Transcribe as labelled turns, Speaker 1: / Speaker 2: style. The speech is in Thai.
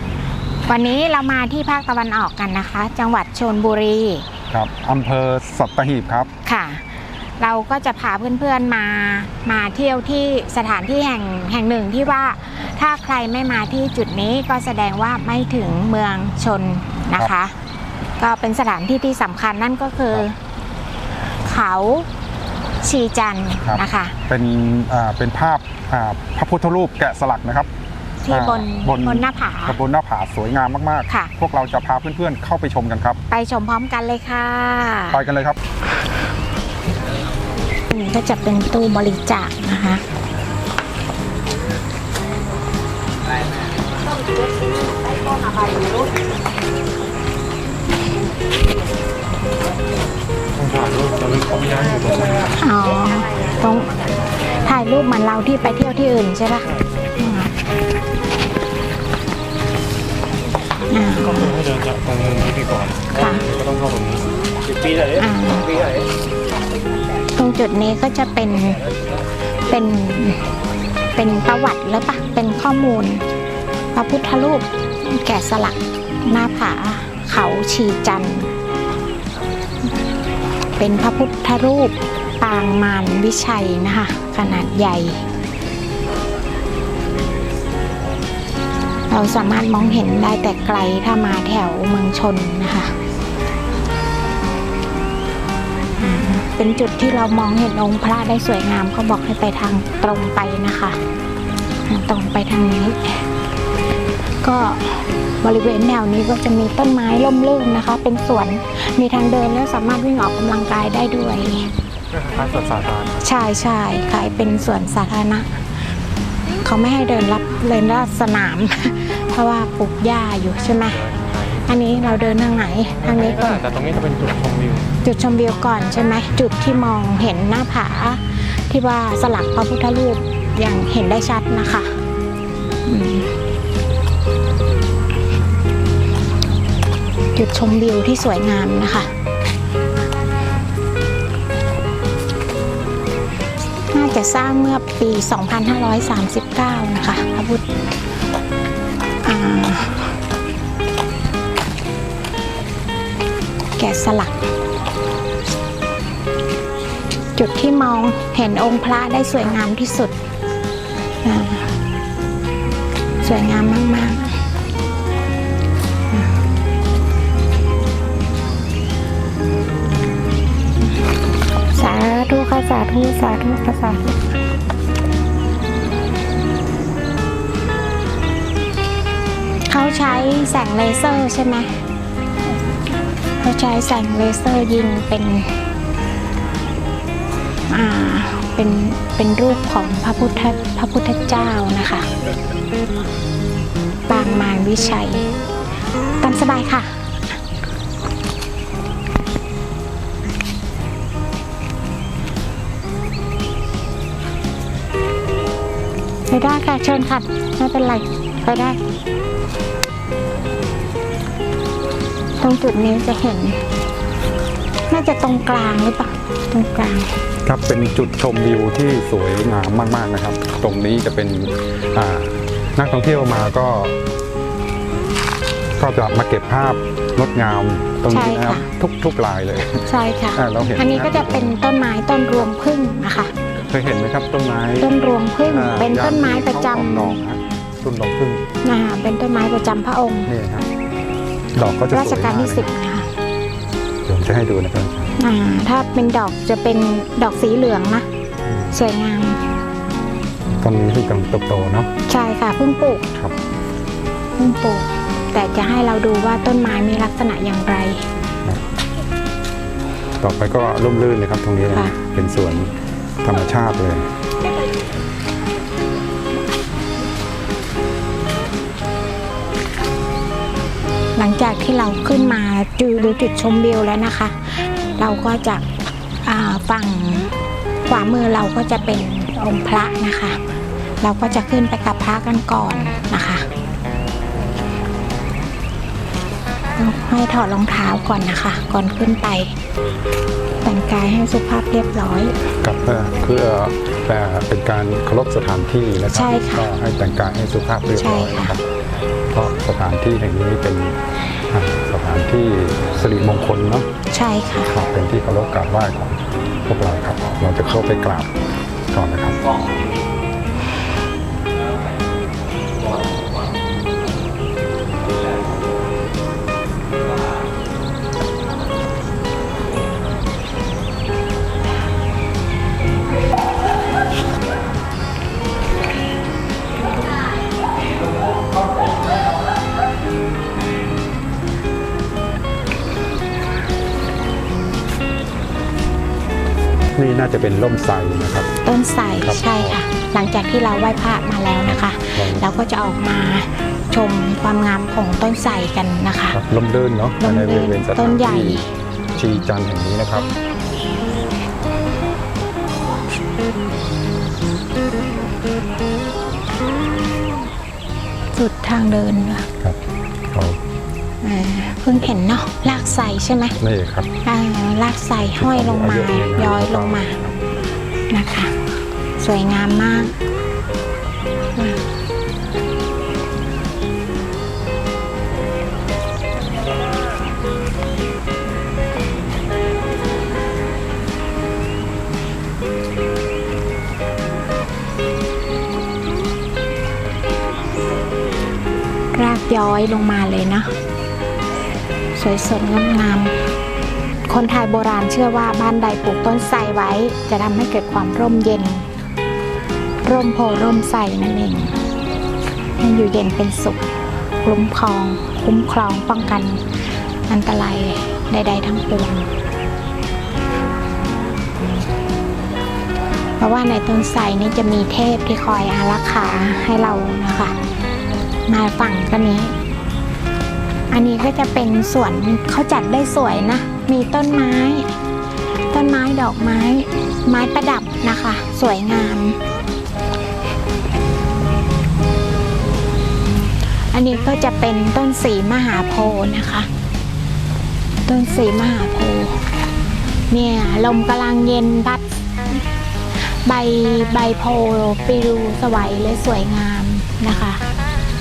Speaker 1: วันนี้เรามาที่ภาคตะวันออกกันนะคะ จังหวัดชนบุรี
Speaker 2: ครับอำเภอสัตหีบครับ
Speaker 1: ค่ะ เราก็จะพาเพื่อนๆมามาเที่ยวที่สถานที่แห่งแห่งหนึ่งที่ว่าถ้าใครไม่มาที่จุดนี้ก็แสดงว่าไม่ถึงเมืองชนนะคะ ก็เป็นสถานที่ที่สำคัญนั่นก็คือ เขา ชีจันทร์
Speaker 2: ครับ
Speaker 1: นะคะ
Speaker 2: เป็นอ่าเป็นภาพอ่าพระพุทธรูปแกะสลักนะครับ
Speaker 1: ที่บน
Speaker 2: อ่าบน
Speaker 1: บนหน้าผา
Speaker 2: บนหน้าผาสวยงามมาก
Speaker 1: ค่ะ
Speaker 2: ๆ พวกเราจะพาเพื่อนๆเข้าไปชมกันครับ
Speaker 1: ไปชมพร้อมกันเลยค่ะ
Speaker 2: ไปกันเลยครับ
Speaker 1: อันนี้ก็จะเป็นตู้บริจาคนะคะ อ๋อตรงถ่ายรูปเหมือนเราที่ไปเที่ยวที่อื่นใช่ปะอืมอ่า
Speaker 3: ก็คือให้เดินจากตรงนี้ไปก่อน
Speaker 1: ค่ะ
Speaker 3: ก็ต้องเข้าตรงนี้สิบปีเลย
Speaker 1: อ่า
Speaker 3: ปีไหน
Speaker 1: ตรงจุดนี้ก็จะเป็นเป็นเป็นประวัติแล้วปะเป็นข้อมูล พระพุทธรูปแกะสลักหน้าผาเขาชีจันทร์ เป็นพระพุทธรูปปางมารวิชัยนะคะ ขนาดใหญ่ เราสามารถมองเห็นได้แต่ไกลถ้ามาแถวเมืองชนนะคะ เป็นจุดที่เรามองเห็นองค์พระได้สวยงามก็บอกให้ไปทางตรงไปนะคะ ตรงไปทางนี้ ก็บริเวณแนวนี้ก็จะมีต้นไม้ร่มรื่นนะคะ เป็นสวนมีทางเดินแล้วสามารถวิ่งออกกำลังกายได้ด้วย
Speaker 3: ก็คล้ายๆสวนสาธารณะ
Speaker 1: ใช่ใช่ขายเป็นสวนสาธารณะ เขาไม่ให้เดินรับเลยรอบสนาม เพราะว่าปลูกหญ้าอยู่ใช่ไหมอันนี้เราเดินทางไหนทางนี้ก่อน
Speaker 3: แต่ตรงนี้จะเป็นจุดชมวิว
Speaker 1: จุดชมวิวก่อนใช่ไหมจุดที่มองเห็นหน้าผา ที่ว่าสลักพระพุทธรูปอย่างเห็นได้ชัดนะคะอืม จุดชมวิวที่สวยงามนะคะน่าจะสร้างเมื่อปี 2539 นะคะพระพุทธแกะสลัก จุดที่มองเห็นองค์พระได้สวยงามที่สุด สวยงามมาก ๆ ธุค่ะสาธุสาธุค่ะสาธุเขาใช้แสงเลเซอร์ใช่ไหมเขาใช้แสงเลเซอร์ยิงเป็นอ่าเป็นเป็นรูปของพระพุทธพระพุทธเจ้านะคะ ปางมารวิชัย ตามสบายค่ะ ไปได้ค่ะเชิญค่ะไม่เป็นไรไปได้ ตรงจุดนี้จะเห็น น่าจะตรงกลางหรือเปล่าตรงกลาง
Speaker 2: ครับเป็นจุดชมวิวที่สวยงามมาก ๆนะครับ ตรงนี้จะเป็นอ่านักท่องเที่ยวมาก็ ก็จะมาเก็บภาพงดงามตรงนี้นะครับ
Speaker 1: ใช่ค่ะ
Speaker 2: ทุกทุกลายเลย
Speaker 1: ใช่ค่ะ
Speaker 2: อ่าเราเห็น
Speaker 1: อันนี้ก็จะเป็นต้นไม้ต้นรวงพึ่งนะคะ
Speaker 2: เคยเห็นไหมครับต้นไม้
Speaker 1: ต้นรวงพึ่ง
Speaker 2: อ่า
Speaker 1: เป็นต้นไม้ประจ
Speaker 2: ยามที่เขาออกดอกฮะต้นดอกพึ่งำ
Speaker 1: นะคะเป็นต้นไม้ประจำพระองค์
Speaker 2: นี่ครับดอกก็จะสวย
Speaker 1: ราชการที่
Speaker 2: ม
Speaker 1: สิบนะคะ
Speaker 2: เดี๋ยวผมจะให้ดูนะครับ
Speaker 1: อ่าถ้าเป็นดอกจะเป็นดอกสีเหลืองนะ สวยงาม
Speaker 2: ต้นนี้คือกำลังเติบโตเนาะ
Speaker 1: ใช่ค่ะเพิ่งปลูก
Speaker 2: ครับ
Speaker 1: เพิ่งปลูก แต่จะให้เราดูว่าต้นไม้มีลักษณะอย่างไร
Speaker 2: ต่อไปก็ร่มรื่นเลยครับตรงนี้นะ
Speaker 1: ค่ะ
Speaker 2: เป็นสวน ธรรมชาติเลย
Speaker 1: หลังจากที่เราขึ้นมาดูดูจุดชมวิวแล้วนะคะ เราก็จะฝั่งขวามือเราก็จะเป็นองค์พระนะคะ เราก็จะขึ้นไปกับพระกันก่อนนะคะ ให้ถอดรองเท้าก่อนนะคะ ก่อนขึ้นไป แต่งกายให้สุภาพเรียบร้อย
Speaker 2: กับเพื่อเพื่อเอ่อเป็นการเคารพสถานที่นะครั
Speaker 1: ใช่ค่ะ
Speaker 2: ก็ให้แต่งกายให้สุภาพเรียบร้อย
Speaker 1: ใช่ค่ะ
Speaker 2: นะครับ เพราะสถานที่แห่งนี้เป็นอ่าสถานที่สิริมงคลเนาะ
Speaker 1: ใช่ค่ะ
Speaker 2: ครับเป็นที่เคารพกราบไหว้ของพวกเราครับ เราจะเข้าไปกราบก่อนนะครับ นี่น่าจะเป็นร่มไทรนะครับ
Speaker 1: ต้นไทร
Speaker 2: ครับ
Speaker 1: ใช่ค่ะ หลังจากที่เราไหว้พระมาแล้วนะคะเราก็จะออกมาชมความงามของต้นไทรกันนะคะ
Speaker 2: ครับลมเดินเนาะ
Speaker 1: ร่ม
Speaker 2: ในบ
Speaker 1: รื่น
Speaker 2: ริเวณส
Speaker 1: ต้
Speaker 2: ถาน
Speaker 1: นใหญ่
Speaker 2: ที่ชีจันทร์แห่งนี้นะครับ
Speaker 1: สุดทางเดินค่ะ
Speaker 2: ครับเรา
Speaker 1: อ่าเพิ่งเห็นเนาะลากไทรใช่ไหม
Speaker 2: นี่ครับ
Speaker 1: อ่าลากไทรห้อยลงมา ย้อยลงมานะคะ สวยงามมากอ่าลากย้อยลงมาเลยเนาะ สวยสดงดงาม คนไทยโบราณเชื่อว่าบ้านใดปลูกต้นไทรไว้ จะทำให้เกิดความร่มเย็น ร่มโพร่มไทรนั่นเองให้อยู่เย็นเป็นสุขคุ้มครอง คุ้มครองป้องกันอันตรายใด ๆ ทั้งปวงเพราะว่าในต้นไทรนี้จะมีเทพที่คอยอารักขาให้เรานะคะ มาฝั่งกันนี้ อันนี้ก็จะเป็นสวนเขาจัดได้สวยนะ มีต้นไม้ ต้นไม้ดอกไม้ ไม้ประดับนะคะ สวยงาม อันนี้ก็จะเป็นต้นสีมหาโพธิ์นะคะ ต้นสีมหาโพธิ์เนี่ยลมกำลังเย็นพัดใบใบโพธิ์ปลิวสวยเลยสวยงามนะคะ